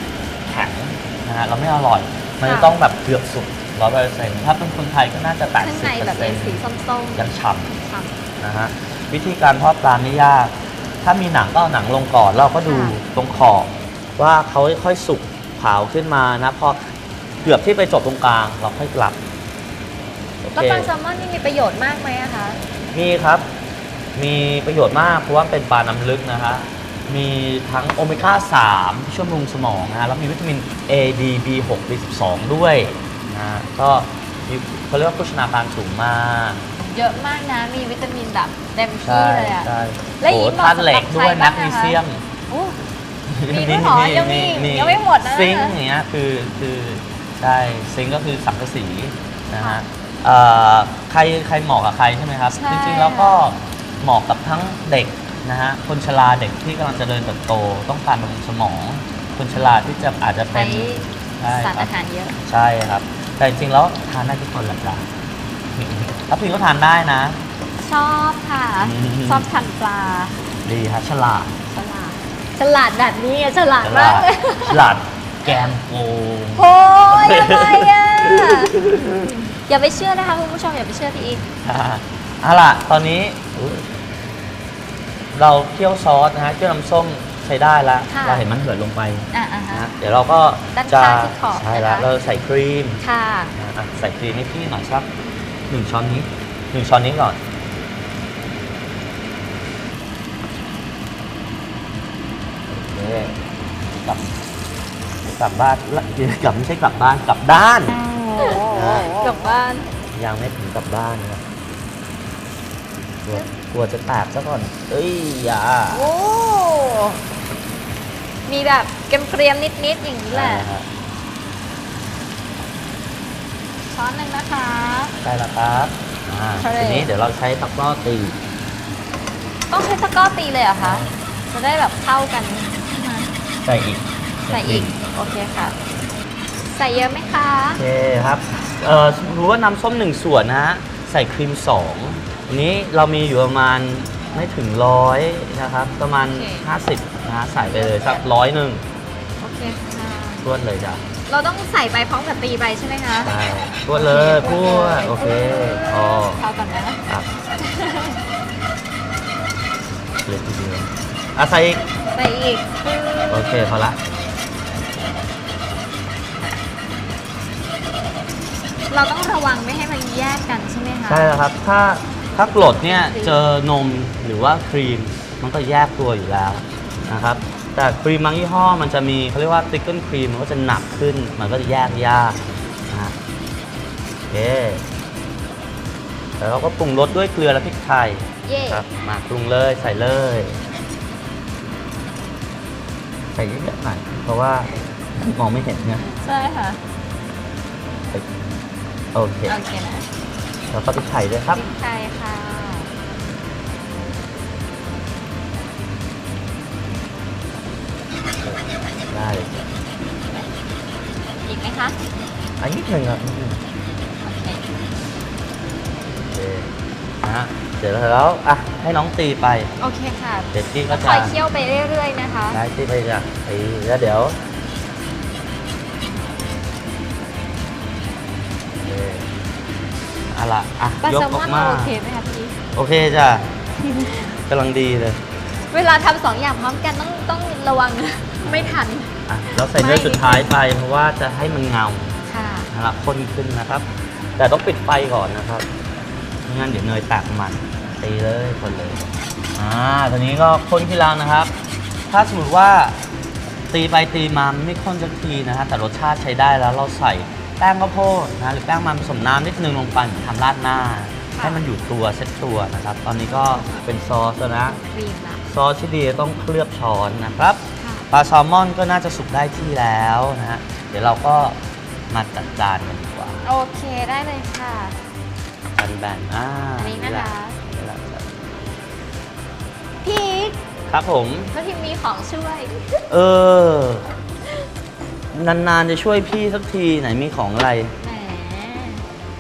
แข็งนะฮะเราไม่อร่อย มันจะต้องแบบเกือบสุกร้อยเปอร์เซ็นต์ถ้าเป็นคนไทยก็น่าจะแปดข้างสิบในเปอแบบร์เซ็เป็นนต์สีส้มๆยังฉ่ฉ่ำำนะฮะวิธีการทอดปลาไม่ยาก ถ้ามีหนังก็เอาหนังลงก่อนเราก็ดูค่ะตรงขอบ ว่าเขาค่อยๆสุกขาวขึ้นมานะพอเกือบที่ไปจบตรงกลางเราค่อยกลับโอแล้วเคปลาแซลมอนนี่มีประโยชน์มากไหมอะคะมีครับ มีประโยชน์มากเพราะว่าเป็นปลาน้ำลึกนะฮะมีทั้งโอเมก้า 3 ที่ช่วยบำรุงสมองนะฮะแล้วมีวิตามิน A D B 6 B 12 ด้วยนะฮะก็มีเขาเรียกว่าโภชนาการสูงมากเยอะมากนะ มีวิตามินแบบเต็มที่ใช่เลยอะใช่และอย่างโอ้นี้เหมาะธาตุเหล็กด้วยสำหแมรับกใครบ้างนีนะคะเซียม โอ้ มีด้วยเหรอยังมียังไม่หมดนะ ซิงค์อย่างเงี้ยคือคือใช่ซิงค์ก็คือสังกะสีนะฮะเอ่อใครใครเหมาะกับใครใช่ไหมครับ ใช่ จริงๆแล้วก็เหมาะกับทั้งเด็กนะฮะคนชราเด็กที่กำลังจะเดินเติบโต ต้องการบำรุงสมอง คนชราที่จะอาจจะเป็ใช้นสารคอาบหารเยอะ ใช่ครับ แต่จริงๆแล้วทานได้ทุกคนแหละจ้ะถ้าพิงก็ทานได้นะ ชอบค่ะ อืม ชอบทานปลาดีฮะฉลาด ฉลาด ฉลาดแบบนี้อะฉลาดฉมาลากดเลยฉลาดแกมโกง โอ้ยอะไรอะ อย่าไปเชื่อนะคะคุณผู้ชมอย่าไปเชื่อพี่อีกอ่าเอาล่ะ ตอนนี้อุ๊ยเราเคี่ยวซอสนะฮะเคี่ยวน้ำส้มใช้ได้แล้วค่ะเราเห็นมันเหือดลงไปอะอะนะฮะ ฮะเดี๋ยวเราก็ด้านจะข้างที่ขอบใช่แล้วนะคะ เราใส่ครีมค่ะ นะอะใส่ครีมให้พี่หน่อยสักหนึ่งช้อนนี้หนึ่งช้อนนี้ก่อนโอเคกลับ กลับบ้านละกลับไม่ใช่กลับบ้านกลับด้าน กลับบ้านยังไม่ถึงกลับบ้านนะครับกลัวกลัวจะแตกซะก่อน เอ้ยอย่าโอ้มีแบบเกรียมๆนิดๆอย่างนี้แหละ ได้ฮะช้อนหนึ่งนะคะ ได้แล้วครับอ่าใช่ ทีนี้เดี๋ยวเราใช้ตะกร้อตีต้องใช้ตะกร้อตีเลยเหรอคะจะได้แบบเข้ากันใช่ไหมใส่อีก ใส่อีก โอเคค่ะ ใส่เยอะไหมคะ โอเคครับ เอ่อรู้ว่าน้ำส้มหนึ่งส่วนนะฮะ ใส่ครีมสองอันนี้เรามีอยู่ประมาณไม่ถึงร้อยนะครับ ประมาณ50นะฮะใส่ไปเลยสักร้อยหนึ่งโอเคค่ะพรวดเลยจ้ะเราต้องใส่ไปพร้อมกับตีไปใช่ไหมคะใช่พรวดเลยพรวดโอเคอ๋อพอก่อนนะ ครับเลยทีเดียวอะใส่อีก ใส่อีก โอเคพอละ เราต้องระวังไม่ให้มันแยกกันใช่ไหมคะ ใช่แล้วครับ ถ้าถ้ากรดเนี่ยเจอนมหรือว่าครีมมันก็แยกตัวอยู่แล้วนะครับ แต่ครีมบางยี่ห้อมันจะมีเขาเรียกว่าติ๊กเกิลครีมมันก็จะหนักขึ้น มันก็จะแยกยากนะฮะโอเคแล้วเราก็ปรุงรสด้วยเกลือและพริกไทยเย่ครับมาปรุงเลยใส่เลย ใส่เยอะๆหน่อยเพราะว่ามองไม่เห็นเนี่ยใช่ค่ะ โอเค โอเคนะแล้วก็พริกไทยด้วยครับ พริกไทยค่ะ ได้เลยอีกไหมคะอันนิดหนึ่งอะนิดหนึ่งโอเคโอเคนะฮะเดี๋ยวแล้วอะให้น้องตีไป โอเคค่ะเดี๋ยวตี้ก็คจะอยเคี่ยวไปเรื่อยๆนะคะ ได้ตีไปจ้ะตีแล้วเดี๋ยว อาล่ะอะปลายกแซลอมออนกมาโอเคไหมคะพี่ โอเคจ้ะกำลังดีเลยเวลาทำสองอย่างพร้อมกันต้องต้องระวังนะไม่ทัน อะเราใส่เนื้อไม่ สุดท้ายไปเพราะว่าจะให้มันเงาค่ะ นะครับข้นขึ้นนะครับ แต่ต้องปิดไฟก่อนนะครับไม่งั้นเดี๋ยวเนยแตกมันตีเลยคนเลยอ่าตอนนี้ก็ข้นขึ้นแล้วนะครับ ถ้าสมมติว่าตีไปตีมาไม่ข้นสักทีนะฮะแต่รสชาติใช้ได้แล้วเราใส่ แป้งข้าวโพดนะหรือแป้งมันผสมน้ำนิดนึงลงไปเหมือนทำราดหน้า ให้มันอยู่ตัวเซ็ตตัวนะครับ ตอนนี้ก็เป็นซอสแล้วนะ ครีมละ ซอสที่ดีต้องเคลือบช้อนนะครับค่ะ ปลาแซลมอนก็น่าจะสุกได้ที่แล้วนะฮะเดี๋ยวเราก็มาจัดจานกันดีกว่าโอเคได้เลยค่ะ จานแบนอ่าอันนี้นะคะ นี่แหละนี่แหละพีคครับผมก็ทีมมีของช่วย เออ นานๆจะช่วยพี่สักทีไหนมีของอะไร แหม